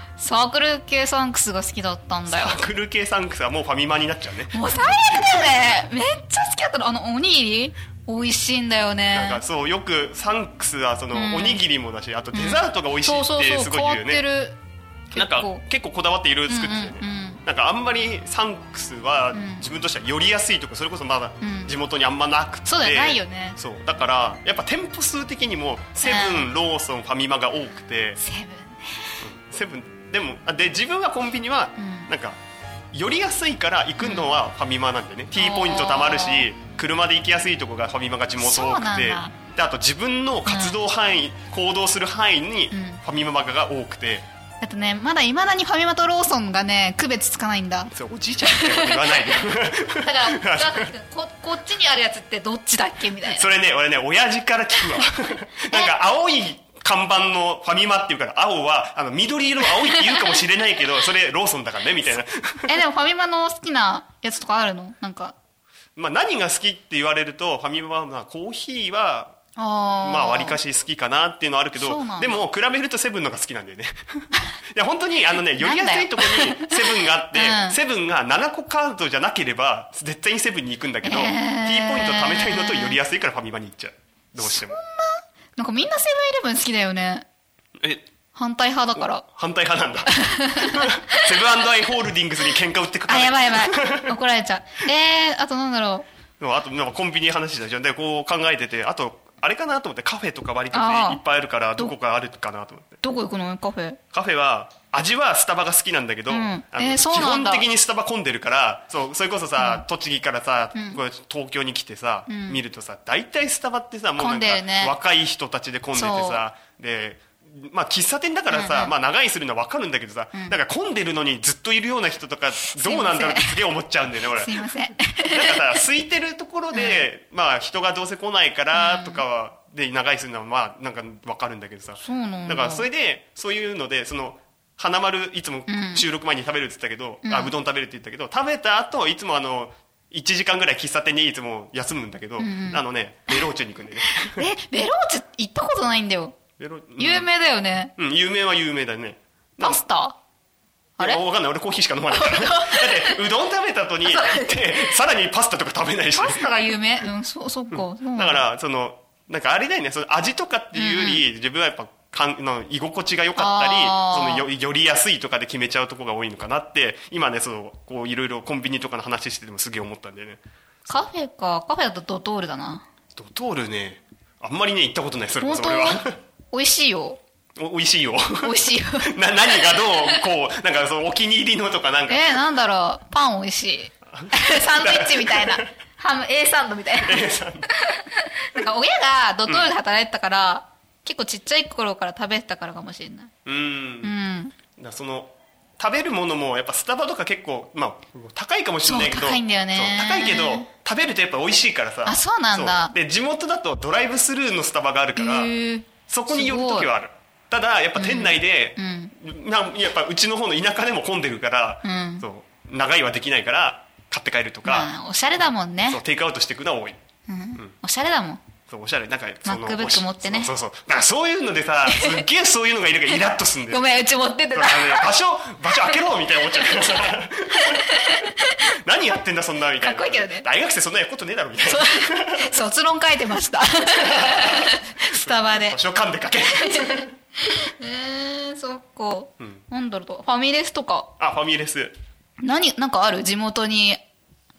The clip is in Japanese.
ーサークル系サンクスが好きだったんサだよークル系サンクスはもうファミマになっちゃうねもう最悪だよねめっちゃ好きだったのあのおにぎり美味しいんだよなんねかそうよくサンクスはそのうんおにぎりもだしあとデザートが美味しいそうっそうてそすうご変いわ言うっよてねるなんか結構結構こだわっていろいろ作ってたよね、うんうんうんなんかあんまりサンクスはん自分としては寄りやすいとかそれこそまだうん地元にあんまなくて、そうだよないよねそうだからやっぱ店舗数的にもセブン、ローソンファミマが多くてセブンセブンでもあで自分はコンビニはうんなんか寄りやすいから行くのはファミマなんでね、T ポイントたまるしあー車で行きやすいとこがファミマが地元そう多なくんてだであと自分の活動範囲、行動する範囲にうんファミママガが多くて。あとねまだいまだにファミマとローソンがね区別つかないんだそれおじいちゃんみたいなこと言わ ないでだからこ こっちにあるやつってどっちだっけみたいなそれね俺ね親父から聞くわ なんか青い看板のファミマっていうから青はあの緑色の青いって言うかもしれないけ どそれローソンだからねみたいなえでもファミマの好きなやつとかあるのなんかまあ何が好きって言われるとファミマはまあコーヒーはああまあわりかしし好きかなっていうのはあるけそうどなんだでも比べるとセブンのが好きなんだよね いや本当にあのね寄りやすいとこにセブンがあって、うんセブンが7個カードじゃなければ絶対にセブンに行くんだけど、へ T ポインート貯めたいのと寄りやすいからファミマに行っちゃうどうしてもなんかみんなセブンイレブン好きだよねえ反対派だから反対派なん だセブンアイ・ホールディングスに喧嘩売ってくかあらやばいやばい怒られちゃうえー、あとなんだろでもあとなんかコンビニ話だじゃんでこう考えててあとあれかなと思ってカフェとか割とねああいっぱいあるからどこかあるかなと思ってうどこ行くのカフェカフェは味はスタバが好きなんだけど、うんあのえー基そうな本んだ的にスタバ混んでるからそうそれこそさ、栃木からさ、んこう東京に来てさ、ん見るとさ大体スタバってさもうな混んんかでるね若い人たちで混んでてさで、まあ、喫茶店だからさ、うんうんまあ、長居するのは分かるんだけどさ、んなんか混んでるのにずっといるような人とかどうなんだろうってすげえ思っちゃうんだよね俺。すいませんなんかさ空いてるところで、まあ人がどうせ来ないからとかは、で長居するのはまあなんかわかるんだけどさそうなんだからそれでそういうのでその花丸いつもうん収録前に食べるって言ったけど、んあうどん食べるって言ったけど食べた後いつもあの1時間ぐらい喫茶店にいつも休むんだけど、んうん あのねベローチェに行くんでねえベローチェ行ったことないんだよベロ、うん有名だよねうん有名は有名だねパスタあれいやわかんない俺コーヒーしか飲まない からだってうどん食べた後にでさらにパスタとか食べないしパスタが有名うんそそっか、そうだからそのなんかあれだよねその味とかっていうより、自分はやっぱかんの居心地が良かったあーりそのよより安いとかで決めちゃうとこが多いのかなって今ねそうこういろいろコンビニとかの話しててもすげえ思ったんだよねカフェかカフェだとドトールだなドトールねあんまりね行ったことないそれこ本そ当俺は美味しいよ お美味しいよ美味 しいよな何がどうこうなんかそのお気に入りのとかなんかえー、なんだろうパン美味 しいサンドイッチみたいなハム A サンドみたいな A さん なんか親がドトールで働いてたから、結構ちっちゃい頃から食べてたからかもしれないうんうんだからその食べるものもやっぱスタバとか結構、まあ、高いかもしれないけどそう高いんだよそねう高いけど食べるとやっぱ美味しいからさあそうなんだそうで地元だとドライブスルーのスタバがあるから、へえそこに寄る時はあるただやっぱ店内で、なんやっぱうちの方の田舎でも混んでるから、うんそう長いはできないから買って帰るとか、まあおしゃれだもんねそうテイクアウトしていくのは多いうん、おしゃれだもんそうおしゃれなんかその MacBook おし持ってねそうそうそうだからそういうのでさすっげえそういうのがいるからイラッとすんだよごめんうち持ってってたあのね場所場所開けろみたいな思っちゃうからさ 何やってんだそんなみたいなかっこいいけどね大学生そんなやることねえだろみたいな 卒論書いてま したスタバで場所噛んでかけえー、そっか、んなんだろうとファミレスとかあファミレス何なんかある地元に